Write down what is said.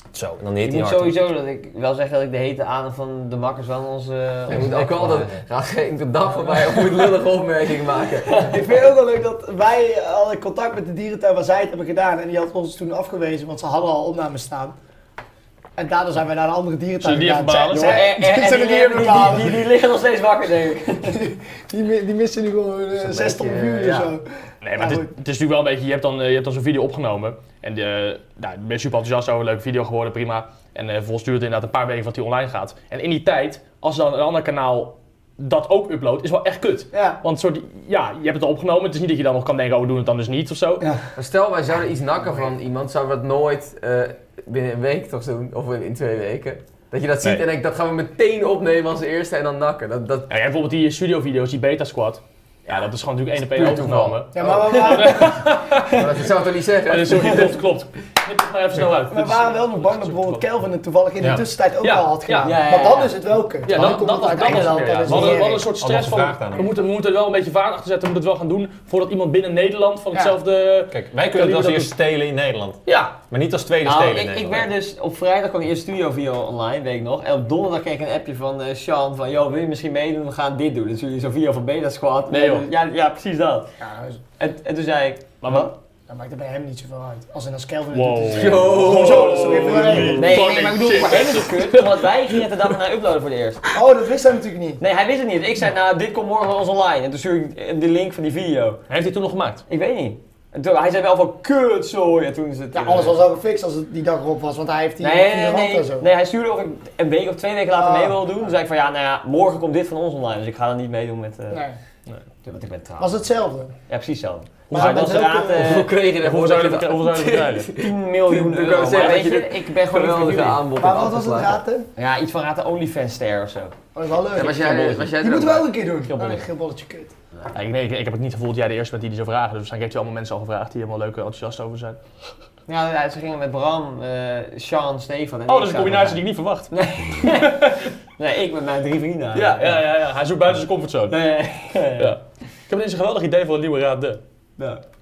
Zo, en dan heet Ik hij moet hard. sowieso dat ik wel zeggen dat ik de hete adem van de makkers wel aan onze. Je onze moet ook nek wel dat... gooien. Ga geen dag voorbij of moet lullige opmerkingen maken. Ik vind het ook wel leuk dat wij al in contact met de dierentuin waar zij het hebben gedaan. En die had ons toen afgewezen, want ze hadden al opnames staan. En daardoor zijn wij naar een andere dierentuin Zullen we die gegaan. even Zij- Ja, zij- en- en- en Zullen we die- die even die- bepalen? die- Die liggen nog steeds wakker, denk ik. Die, mi- die missen nu gewoon eh, een 60 beetje, uur ja. of zo. Nee, maar Ja, het, is, goed. het is natuurlijk wel een beetje, je hebt dan, eh, je hebt dan zo'n video opgenomen. En eh nou, ik ben super enthousiast over, leuke video geworden, prima. En eh vervolgens duurt het inderdaad een paar weken voordat die online gaat. En in die tijd, als dan een ander kanaal dat ook uploadt, is wel echt kut. Ja. Want soort, ja, je hebt het al opgenomen, het is niet dat je dan nog kan denken, oh we doen het dan dus niet of zo. Ja. Maar stel, wij zouden iets nakken van iemand, zouden we dat nooit eh, binnen een week toch doen? Of in twee weken? Dat je dat ziet Nee. en denkt, dat gaan we meteen opnemen als eerste en dan nakken. Dat, dat Ja, je hebt bijvoorbeeld die studiovideo's, die Beta Squad. Ja, dat is gewoon natuurlijk één op één puur toeval. opgenomen. Ja, maar we waren, Maar dat zou ik toch niet zeggen? Eh, sorry, klopt, klopt. Knip het maar even snel uit. we waren wel nog bang dat bijvoorbeeld Kelvin het toevallig in de Ja. tussentijd ook Ja. al had gedaan. Ja, ja, ja, Maar dan ja. is het wel kut. Ja, Dan dat, komt dat, het uit dat, dat, Engeland, ja. dan is We het hadden we hadden een heerlijk. soort stress Allemaal van, gevraagd aan we hem. moeten, we moeten er wel een beetje vaart achter zetten, we moeten het wel gaan doen, voordat iemand binnen Nederland van Ja. hetzelfde... Kijk, wij kunnen het Kan als die eerste stelen in Nederland, Ja, maar niet als tweede Nou, stelen in ik, ik Nederland. werd dus op vrijdag kwam de eerste studio video online, weet ik nog. En op donderdag kreeg ik een appje van eh Sean van, yo, wil je misschien meedoen? We gaan dit doen. Dus jullie zo'n video van Beta Squad. Nee, joh. Ja, ja, precies dat. Ja, dus- En, en toen zei ik, maar wat? Dat maakt er bij hem niet zoveel uit. Als en als Kelvin het doet. Wow. is- Yo. Zo, dat is er weer voorheen. nee, nee, Fucking maar ik bedoel, shit. voor hem is het kut, want wij gingen het er dan naar uploaden voor het eerst. Oh, dat wist hij natuurlijk niet. Nee, hij wist het niet. Ik zei, nou, dit komt morgen wel eens online. En toen stuurde ik eh, de link van die video. Heeft hij toen nog gemaakt? Ik weet niet. En toen, hij zei wel van, kut, sorry. En toen is het... Ja, eh, alles was al gefixt als het die dag erop was, want hij heeft die Nee, nee, vier nee, handen nee, en zo. nee, hij stuurde of ik een week of twee weken later Ah. mee wilde doen. Toen zei ik van ja, nou ja, morgen komt dit van ons online, dus ik ga er niet meedoen met. eh Nee. Want ik ben trouw. Was hetzelfde. Ja, precies zo. Maar Maar, dat dan is ze ook, raad eh, eh, Hoeveel kreeg je Hoeveel ervoor? zou je dat het je hoeveel zou je betalen? 10 miljoen Ik wou euro. zeggen, Maar dat weet je je, ik ben dat gewoon wel geweldige aanbod hebt Maar wat was het afgeslagen? raten? Ja, iets van raad de OnlyFans-ster of zo. Oh, dat is wel Ja, leuk. was jij, was die jij er ook moeten we ook een keer doen. Oh, Geelbolletje. Nee, geelbolletje kut. Ja, ik, nee, ik, ik heb het niet gevoeld dat jij de eerste bent die die zou vragen. Dus waarschijnlijk heeft hij allemaal mensen al gevraagd die helemaal leuk en enthousiast over zijn. Ja, ja, ze gingen met Bram, eh Sean, Stefan en Oh, ik dat is een zouden combinatie die gaan. ik niet verwacht. Nee, ik met mijn drie vrienden. Ja, ja, ja. ja. Hij zoekt buiten zijn comfortzone. Nee, Ja. Ik heb ineens een geweldig idee voor een nieuwe Raad de. Ja.